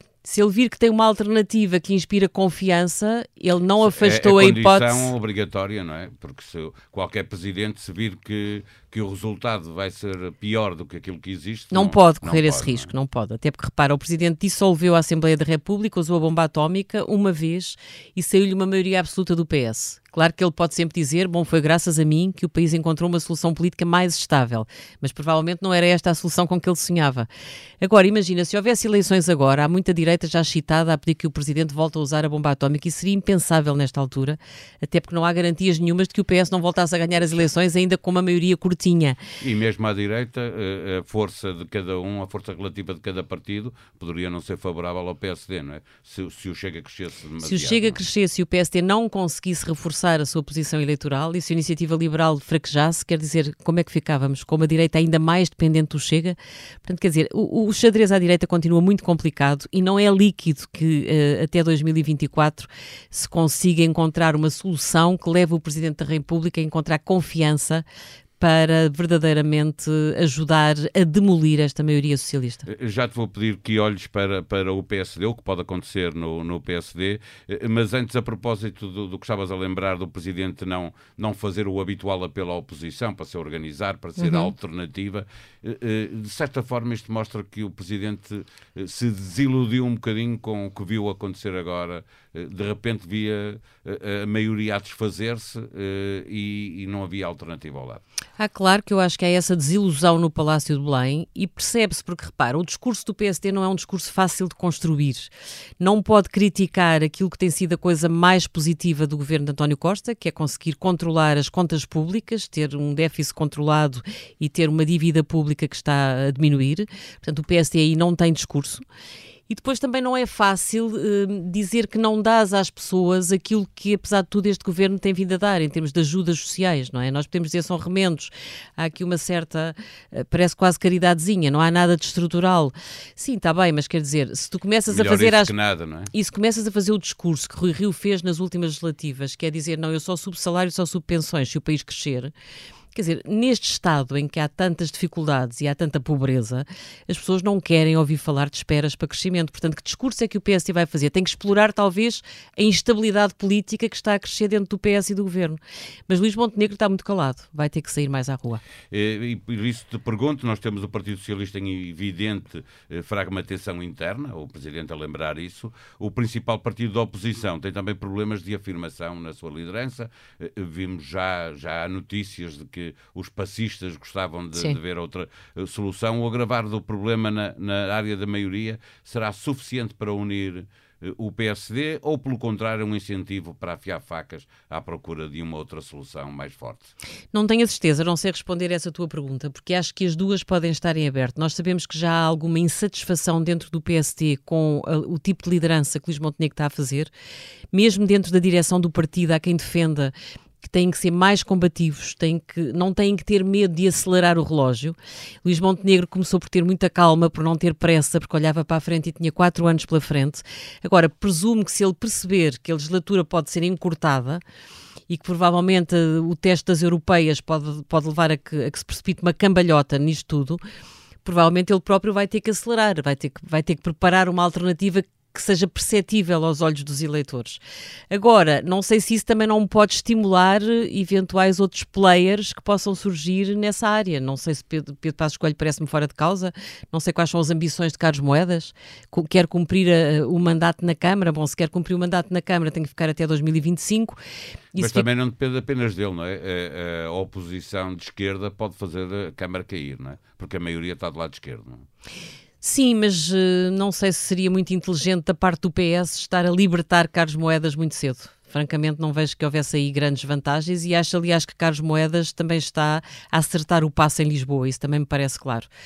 se ele vir que tem uma alternativa que inspira confiança, ele não afastou é, é a hipótese. É obrigatória, não é? Porque se qualquer presidente se vir que, que o resultado vai ser pior do que aquilo que existe. Não, não pode correr não esse pode, risco, não, é? não, pode. Até porque, repara, o presidente dissolveu a Assembleia da República, usou a bomba atómica uma vez e saiu-lhe uma maioria absoluta do PS. Claro que ele pode sempre dizer, bom, foi graças a mim que o país encontrou uma solução política mais estável, mas provavelmente não era esta a solução com que ele sonhava. Agora, imagina, se houvesse eleições agora, há muita direita já excitada a pedir que o Presidente volte a usar a bomba atómica e seria impensável nesta altura, até porque não há garantias nenhumas de que o PS não voltasse a ganhar as eleições ainda com uma maioria curtinha. E mesmo à direita, eh, a força de cada um, a força relativa de cada partido, poderia não ser favorável ao PSD, não é? Se, se o Chega crescesse demasiado. Se o Chega é? crescesse e o PSD não conseguisse reforçar reforçar a sua posição eleitoral e se a iniciativa liberal fraquejasse, quer dizer, como é que ficávamos? Com uma direita ainda mais dependente do Chega? Portanto, quer dizer, o, o xadrez à direita continua muito complicado e não é líquido que uh, até 2024 se consiga encontrar uma solução que leve o Presidente da República a encontrar confiança para verdadeiramente ajudar a demolir esta maioria socialista? Eh, já te vou pedir que olhes para, para o PSD, o que pode acontecer no, no PSD, eh, mas antes, a propósito do, do que estavas a lembrar do Presidente não, não fazer o habitual apelo à oposição para se organizar, para ser uhum. alternativa, eh, de certa forma isto mostra que o Presidente se desiludiu um bocadinho com o que viu acontecer agora. De repente via a maioria a desfazer-se e, e não havia alternativa ao lado. Ah, claro que eu acho que há essa desilusão no Palácio de Belém e percebe-se, porque repara, o discurso do PSD não é um discurso fácil de construir. Não pode criticar aquilo que tem sido a coisa mais positiva do governo de António Costa, que é conseguir controlar as contas públicas, ter um déficit controlado e ter uma dívida pública que está a diminuir. Portanto, o PSD aí não tem discurso. E depois também não é fácil uh, dizer que não dás às pessoas aquilo que, apesar de tudo, este governo tem vindo a dar em termos de ajudas sociais, não é? Nós podemos dizer são remendos, há aqui uma certa, uh, parece quase caridadezinha, não há nada de estrutural. Sim, está bem, mas quer dizer, se tu começas Melhor a fazer. As... nada, não é? E se começas a fazer o discurso que Rui Rio fez nas últimas legislativas, que é dizer, não, eu só subo salário, só subo pensões, se o país crescer Quer dizer, neste Estado em que há tantas dificuldades e há tanta pobreza, as pessoas não querem ouvir falar de esperas para crescimento. Portanto, que discurso é que o PSD vai fazer? Tem que explorar, talvez, a instabilidade política que está a crescer dentro do PS e do governo. Mas Luís Montenegro está muito calado, vai ter que sair mais à rua. E, por isso te pergunto: nós temos o Partido Socialista em evidente eh, fragmentação interna, o Presidente a lembrar isso. O principal partido da oposição tem também problemas de afirmação na sua liderança. Eh, vimos já, já notícias de que que os passistas gostavam de, de ver outra uh, solução. O agravar do problema na, na, área da maioria será suficiente para unir eh, o PSD ou, pelo contrário, um incentivo para afiar facas à procura de uma outra solução mais forte? Não tenho a certeza, não sei responder essa tua pergunta, porque acho que as duas podem estar em aberto. Nós sabemos que já há alguma insatisfação dentro do PSD com uh, o tipo de liderança que Luís Montenegro está a fazer, mesmo dentro da direção do partido, há quem defenda que têm que ser mais combativos, têm que, não têm que ter medo de acelerar o relógio. Luís Montenegro começou por ter muita calma, por não ter pressa, porque olhava para a frente e tinha quatro anos pela frente. Agora, presumo que se ele perceber que a legislatura pode ser encurtada, e que provavelmente o teste das europeias pode, pode levar a que, a que se precipite uma cambalhota nisto tudo, provavelmente ele próprio vai ter que acelerar, vai ter que, vai ter que preparar uma alternativa que seja perceptível aos olhos dos eleitores. Agora, não sei se isso também não pode estimular eventuais outros players que possam surgir nessa área. Não sei se Pedro, Pedro Passos Coelho parece-me fora de causa, não sei quais são as ambições de Carlos Moedas, quer cumprir a, o mandato na Câmara, bom, se quer cumprir o mandato na Câmara tem que ficar até 2025. Mas também não depende apenas dele, não é? A, a, oposição de esquerda pode fazer a Câmara cair, não é? Porque a maioria está do lado esquerdo, não é? Sim, mas uh, não sei se seria muito inteligente da parte do PS estar a libertar Carlos Moedas muito cedo. Francamente, não vejo que houvesse aí grandes vantagens e acho, aliás, que Carlos Moedas também está a acertar o passo em Lisboa. Isso também me parece claro.